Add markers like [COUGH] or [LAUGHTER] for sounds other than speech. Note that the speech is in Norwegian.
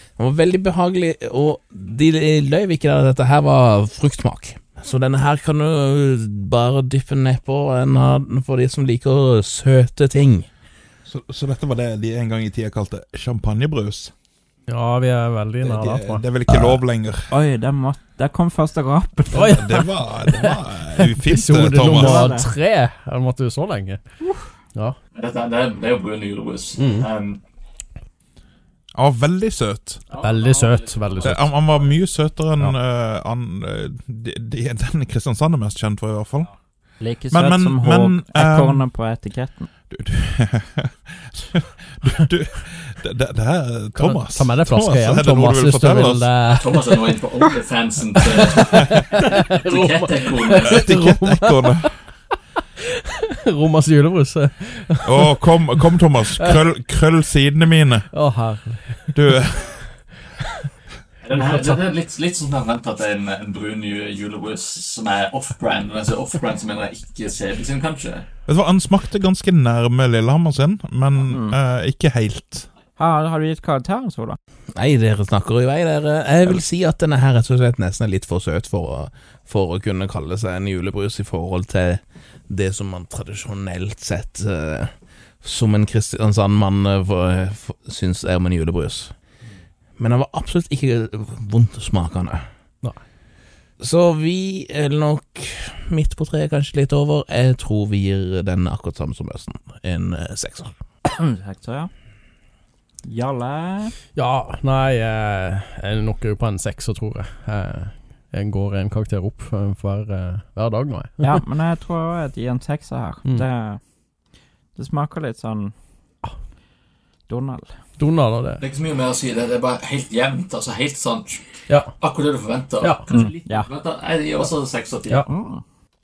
Den var veldig behagelig, og de løy ikke der at dette her var fruktsmak. Så denne her kan du bare dyppe nedpå en av den for de som liker søte ting. Så, så dette var det de en gang i tida kalte champagnebrus. ja, vi er veldig Det, nær det, der, tror jeg. det er vel ikke lov lenger. Oi, der, må, der kom første rapen. Oi, Det var, det var ufint, episode Thomas. var nummer det. tre. Den måtte jo så lenge. Ja. Dette, det, er- det er jo brun julebrus. Mm. Um, Han var veldig søt. Veldig søt. Veldig Det, søt. han, han var mye søtere enn eh, han, eh, de, de, den Kristiansand er mest kjent for, i hvert fall. Like søt Men- men- som men, eh, hår- ekornet på etiketten. Du, du, [LAUGHS] du, du det, det, det her, Thomas Ta med deg flaska hjem, er det noe Thomas, vil hvis du fortelle vil oss? det. Thomas er nå inne på Onlyfansen til [LAUGHS] etikettekornet. Etikettekornet. [LAUGHS] Romas julebrus. Å, Å, kom, kom, Thomas. Krøll, krøll sidene mine. herre. Du, Den her- Det er litt, litt sånn forventa at det er en, en brun ju- julebrus som er off-brand. Når jeg sier off-brand, så mener jeg ikke CB sin, kanskje. vet du hva, Han smakte ganske nærme Lillehammer sin, men eh, ikke [LAUGHS] helt. Har, har du gitt karakteren, Sola? Nei, dere snakker i vei, dere. Jeg vil si at denne her rett og slett nesten er litt for søt for å, for å kunne kalle seg en julebrus i forhold til det som man tradisjonelt sett eh, som en Kristiansand-mann eh, for- for- syns er om en julebrus. Men den var absolutt ikke vondt smakende. Nei. Så vi er nok midt på treet, kanskje litt over. Jeg tror vi gir den akkurat samme som Østen, en eh, sekser. Hektor, Mm, ja. Jalle Ja, nei, eh, jeg er nok på en sekser, tror jeg. Eh, Jeg går en karakter opp eh, for hver, eh, hver dag nå, jeg. Ja, men jeg tror også jeg gir en sekser her. Mm. Det, det smaker litt sånn Donald. Donald og det. Det er ikke så mye mer å si. Det, det er bare helt jevnt. altså Helt sånn Ja. akkurat det du forventer. ja. Mm, ja. Vent da, Jeg gir også seks av ti. Ja. Mm.